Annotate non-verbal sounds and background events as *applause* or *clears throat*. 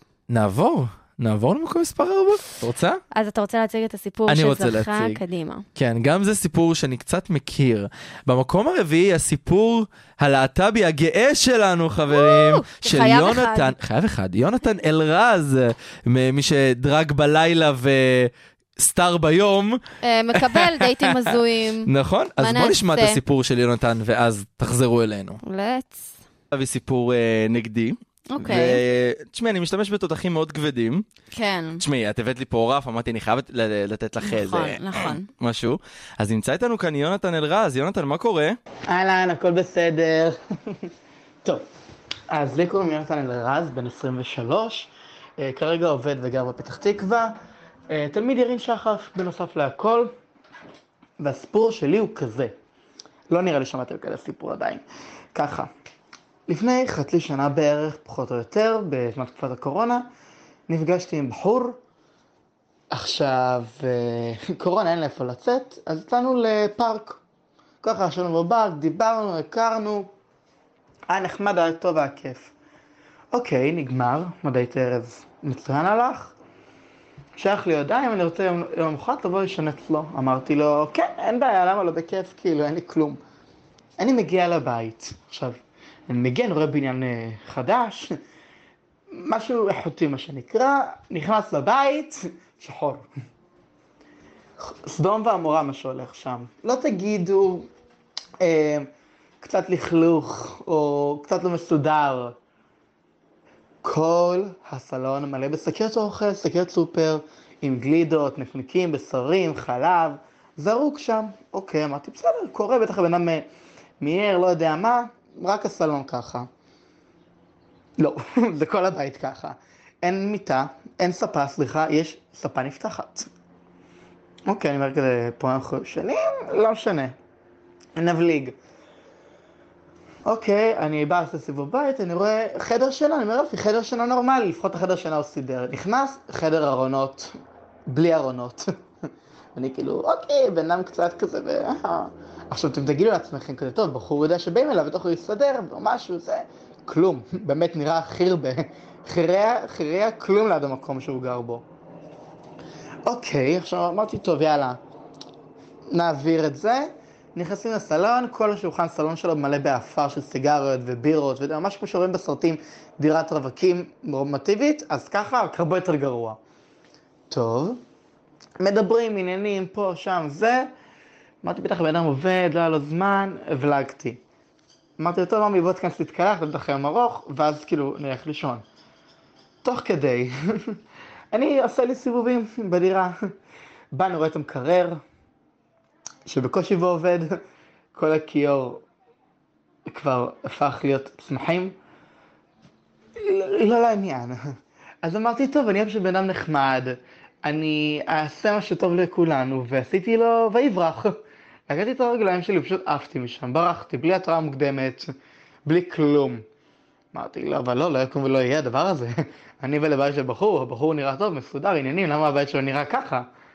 נעבור, נעבור למקום מספר 4. את רוצה? אז אתה רוצה להציג את הסיפור אני רוצה שזכה להציג. קדימה. כן, גם זה סיפור שאני קצת מכיר. במקום הרביעי, הסיפור הלהט"בי הגאה שלנו, חברים, של חייב יונתן, חייב אחד, יונתן אלרז, מ- מי שדרג בלילה וסטאר ביום, אה, מקבל דייטים *laughs* הזויים. נכון? אז בוא נעשה? נשמע את הסיפור של יונתן ואז תחזרו אלינו. לץ. אבי סיפור אה, נגדי. אוקיי. ותשמעי, אני משתמש בתותחים מאוד כבדים. כן. תשמעי, את הבאת לי פה רף, אמרתי, אני חייב לת- לתת לך איזה... נכון, נכון. *clears throat* משהו. אז נמצא איתנו כאן יונתן אלרז. יונתן, מה קורה? אהלן, הכל בסדר. *laughs* טוב, אז לי קוראים יונתן אלרז, בן 23, אה, כרגע עובד וגר בפתח תקווה, אה, תלמיד ירין שחף, בנוסף להכל, והסיפור שלי הוא כזה. לא נראה לי שמעתם כזה סיפור עדיין. ככה, לפני חצי שנה בערך, פחות או יותר, בזמן תקופת הקורונה, נפגשתי עם בחור. עכשיו, אה, *laughs* קורונה אין לאיפה לצאת, אז יצאנו לפארק. ככה ישבנו בבר, דיברנו, הכרנו, היה נחמד, היה טוב, היה כיף. אוקיי, נגמר, מודעית ערב מצוין הלך, שלח לי הודעה אם אני רוצה יום יום למחרת לבוא לישון אצלו. אמרתי לו, כן, אין בעיה, למה לא בכיף, כאילו, אין לי כלום. אני מגיע לבית, עכשיו, אני מגיע, אני רואה בניין אה, חדש, משהו איכותי מה שנקרא, נכנס לבית, שחור. סדום ועמורה מה שהולך שם. לא תגידו אה, קצת לכלוך או קצת לא מסודר. כל הסלון מלא בשקיות אוכל, שקיות סופר, עם גלידות, נקניקים, בשרים, חלב, זרוק שם. אוקיי, אמרתי, בסדר, קורה, בטח הבן אדם אה, מיהר, לא יודע מה, רק הסלון ככה. לא, *laughs* זה כל הבית ככה. אין מיטה, אין ספה, סליחה, יש ספה נפתחת. אוקיי, אני אומר כזה, פה אנחנו שנים, לא משנה. נבליג. אוקיי, אני בא לעשות סיבוב בית, אני רואה חדר שינה, אני אומר יופי, חדר שינה נורמלי, לפחות החדר שינה הוא סידר. נכנס, חדר ארונות, בלי ארונות. *laughs* אני כאילו, אוקיי, בן אדם קצת כזה, ו... אה. עכשיו אתם תגידו לעצמכם כזה, טוב, בחור יודע שבאים אליו ותוך הוא יסתדר, או משהו, זה... כלום, *laughs* באמת נראה חירבה. חיריה, חיריה כלום ליד המקום שהוא גר בו. אוקיי, עכשיו אמרתי, טוב, יאללה, נעביר את זה. נכנסים לסלון, כל השולחן סלון שלו מלא בעפר של סיגריות ובירות, וממש כמו שרואים בסרטים דירת רווקים נורמטיבית, אז ככה, רק הרבה יותר גרוע. טוב, מדברים, עניינים, פה, שם, זה. אמרתי, בטח בן אדם עובד, לא היה לו זמן, הבלגתי. אמרתי לו, טוב, עמי, בוא תיכנס להתקלח, זה בטח יום ארוך, ואז כאילו, נלך לישון. תוך כדי, *laughs* אני עושה לי סיבובים בדירה. *laughs* בא, אני רואה את המקרר, שבקושי בו עובד, *laughs* כל הכיור כבר הפך להיות צמחים. לא, לא לעניין. אז אמרתי, טוב, אני אוהב שבן אדם נחמד, אני אעשה מה שטוב לכולנו, ועשיתי לו, ויברח. לקחתי את הרגליים שלי, פשוט עפתי משם, ברחתי, בלי התראה מוקדמת, בלי כלום. אמרתי לו, אבל לא, לא יקום ולא יהיה הדבר הזה. *laughs* אני בא לבית של בחור, הבחור נראה טוב, מסודר, עניינים, למה הבית שלו נראה ככה?